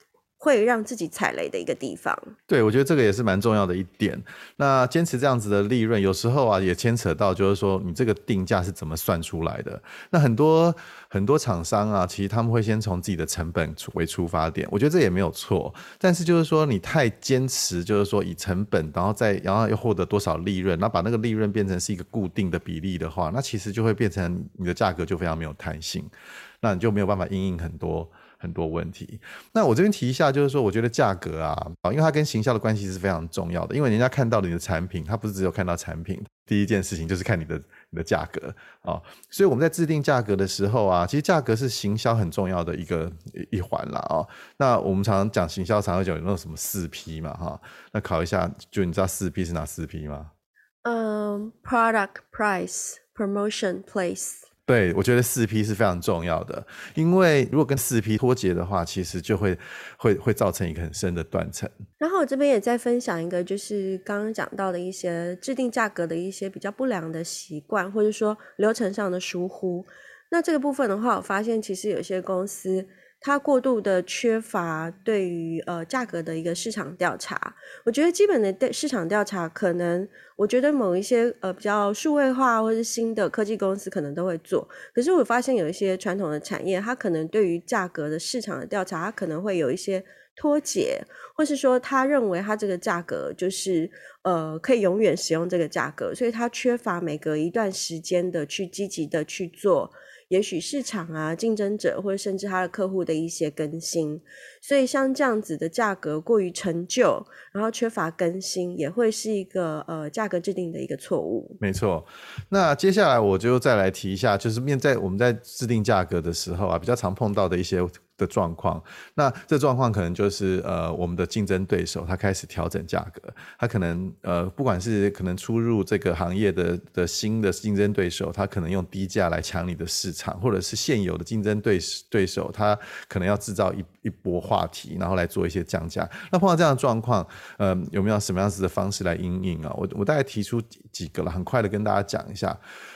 会让自己踩雷的一个地方。对，我觉得这个也是蛮重要的一点。那坚持这样子的利润，有时候啊也牵扯到，就是说你这个定价是怎么算出来的。那很多很多厂商啊，其实他们会先从自己的成本为出发点，我觉得这也没有错。但是就是说你太坚持，就是说以成本，然后再然后又获得多少利润，然后把那个利润变成是一个固定的比例的话，那其实就会变成你的价格就非常没有弹性，那你就没有办法因应很多。很多问题，那我这边提一下，就是说，我觉得价格啊，啊，因为它跟行销的关系是非常重要的，因为人家看到你的产品，他不是只有看到产品，第一件事情就是看你的你的价格啊，所以我们在制定价格的时候啊，其实价格是行销很重要的一个一环啦啊。那我们常常讲行销，常常讲有那种什么四 P 嘛哈，那考一下，就你知道四 P 是哪四 P 吗？嗯，Product, Price, Promotion, Place。对，我觉得四 P 是非常重要的，因为如果跟四 P 脱节的话，其实就会会会造成一个很深的断层。然后我这边也在分享一个，就是刚刚讲到的一些制定价格的一些比较不良的习惯，或者说流程上的疏忽。那这个部分的话，我发现其实有些公司。它过度的缺乏对于呃价格的一个市场调查，我觉得基本的市场调查可能，我觉得某一些呃比较数位化或是新的科技公司可能都会做，可是我发现有一些传统的产业，它可能对于价格的市场的调查，它可能会有一些脱节，或是说他认为它这个价格就是呃可以永远使用这个价格，所以它缺乏每隔一段时间的去积极的去做。也许市场啊，竞争者或者甚至他的客户的一些更新，所以像这样子的价格过于陈旧，然后缺乏更新，也会是一个呃价格制定的一个错误。没错，那接下来我就再来提一下，就是面在我们在制定价格的时候啊，比较常碰到的一些。的状况，那这状况可能就是呃，我们的竞争对手他开始调整价格，他可能呃，不管是可能出入这个行业的的新的竞争对手，他可能用低价来抢你的市场，或者是现有的竞争对对手，他可能要制造一一波话题，然后来做一些降价。那碰到这样的状况，呃，有没有什么样子的方式来应应啊？我我大概提出几个了，很快的跟大家讲一下。